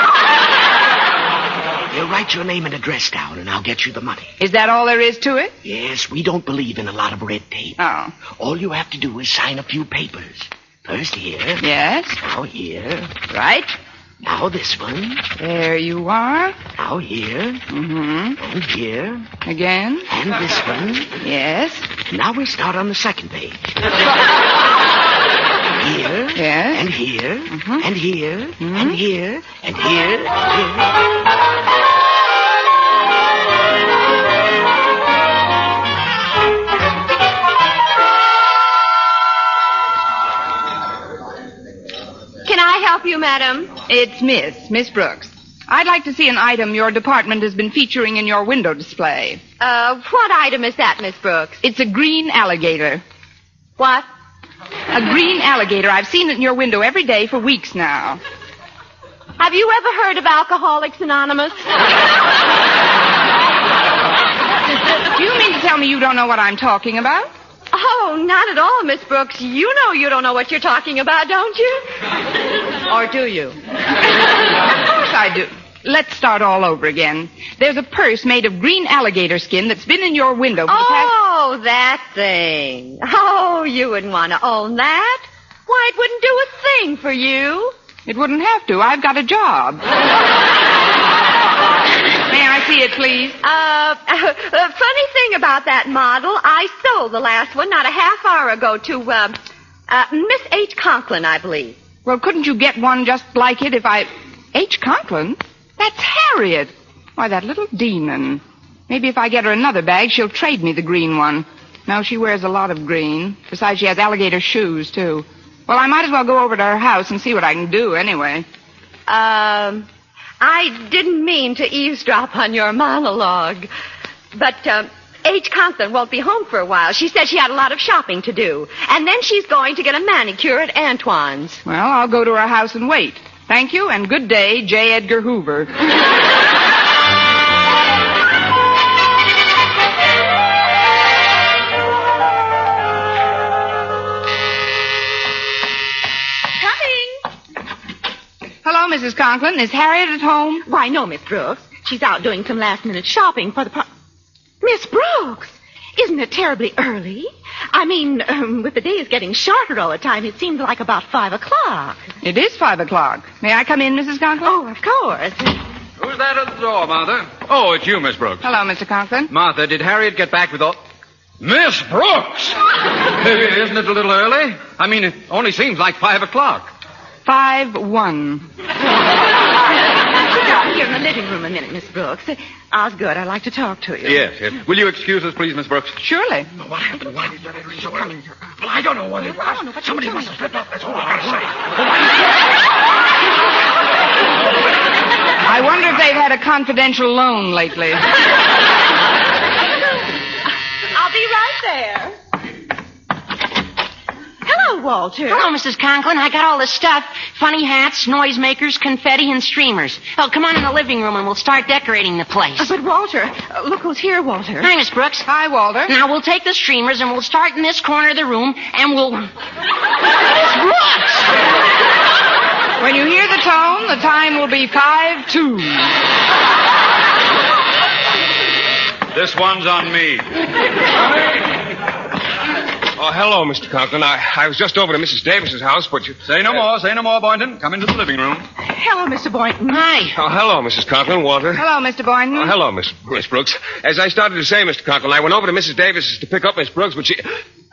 you write your name and address down, and I'll get you the money. Is that all there is to it? Yes, we don't believe in a lot of red tape. Oh. All you have to do is sign a few papers. First here. Yes? Now here. Right? Now this one. There you are. Now here. Mm-hmm. And here. Again? And this one. Yes? Now we start on the second page. Here. Yes? Mm-hmm. And here. And here. And here. And here. and here. Can I help you, madam? It's Miss, Miss Brooks. I'd like to see an item your department has been featuring in your window display. Uh, what item is that, Miss Brooks? It's a green alligator. What? A green alligator. I've seen it in your window every day for weeks now. Have you ever heard of Alcoholics Anonymous? Do you mean to tell me you don't know what I'm talking about? Oh, not at all, Miss Brooks. You know you don't know what you're talking about, don't you? Or do you? of course I do. Let's start all over again. There's a purse made of green alligator skin that's been in your window for the past... Oh, that thing. Oh, you wouldn't want to own that. Why, it wouldn't do a thing for you. It wouldn't have to. I've got a job. May Oh. I see it, please? Uh, uh, funny thing about that model, I sold the last one not a half hour ago to, uh, uh, Miss H. Conklin, I believe. Well, couldn't you get one just like it if I. H. Conklin? That's Harriet. Why, that little demon. Maybe if I get her another bag, she'll trade me the green one. No, she wears a lot of green. Besides, she has alligator shoes, too. Well, I might as well go over to her house and see what I can do, anyway. Um, I didn't mean to eavesdrop on your monologue, but um, H. Conklin won't be home for a while. She said she had a lot of shopping to do, and then she's going to get a manicure at Antoine's. Well, I'll go to her house and wait. Thank you, and good day, J. Edgar Hoover. Coming? Hello, Mrs. Conklin. Is Harriet at home? Why, no, Miss Brooks. She's out doing some last-minute shopping for the par- Miss Brooks, isn't it terribly early? I mean, um, with the days getting shorter all the time, it seems like about five o'clock. It is five o'clock. May I come in, Mrs. Conklin? Oh, of course. Who's that at the door, Martha? Oh, it's you, Miss Brooks. Hello, Mr. Conklin. Martha, did Harriet get back with all. Miss Brooks! Hey, Isn't it a little early? I mean, it only seems like five o'clock. Five one. Sit down here in the living room a minute, Miss Brooks. Osgood, I'd like to talk to you. Yes, yes. Will you excuse us, please, Miss Brooks? Surely. What happened? Why did that resort? Well, I don't know what it was. Somebody must have slipped up. That's all I gotta say. I wonder if they've had a confidential loan lately. I'll be right there. Hello, Walter. Hello, Mrs. Conklin. I got all the stuff. Funny hats, noisemakers, confetti, and streamers. Oh, come on in the living room and we'll start decorating the place. Uh, But, Walter, uh, look who's here, Walter. Hi, Miss Brooks. Hi, Walter. Now we'll take the streamers and we'll start in this corner of the room and we'll. Miss Brooks! When you hear the tone, the time will be five two. This one's on me. Oh, hello, Mr. Conklin. I, I was just over to Mrs. Davis's house, but you. Uh, Say no more, say no more, Boynton. Come into the living room. Hello, Mr. Boynton. Hi. Oh, hello, Mrs. Conklin. Walter. Hello, Mr. Boynton. Oh, hello, Miss, Miss Brooks. As I started to say, Mr. Conklin, I went over to Mrs. Davis's to pick up Miss Brooks, but she.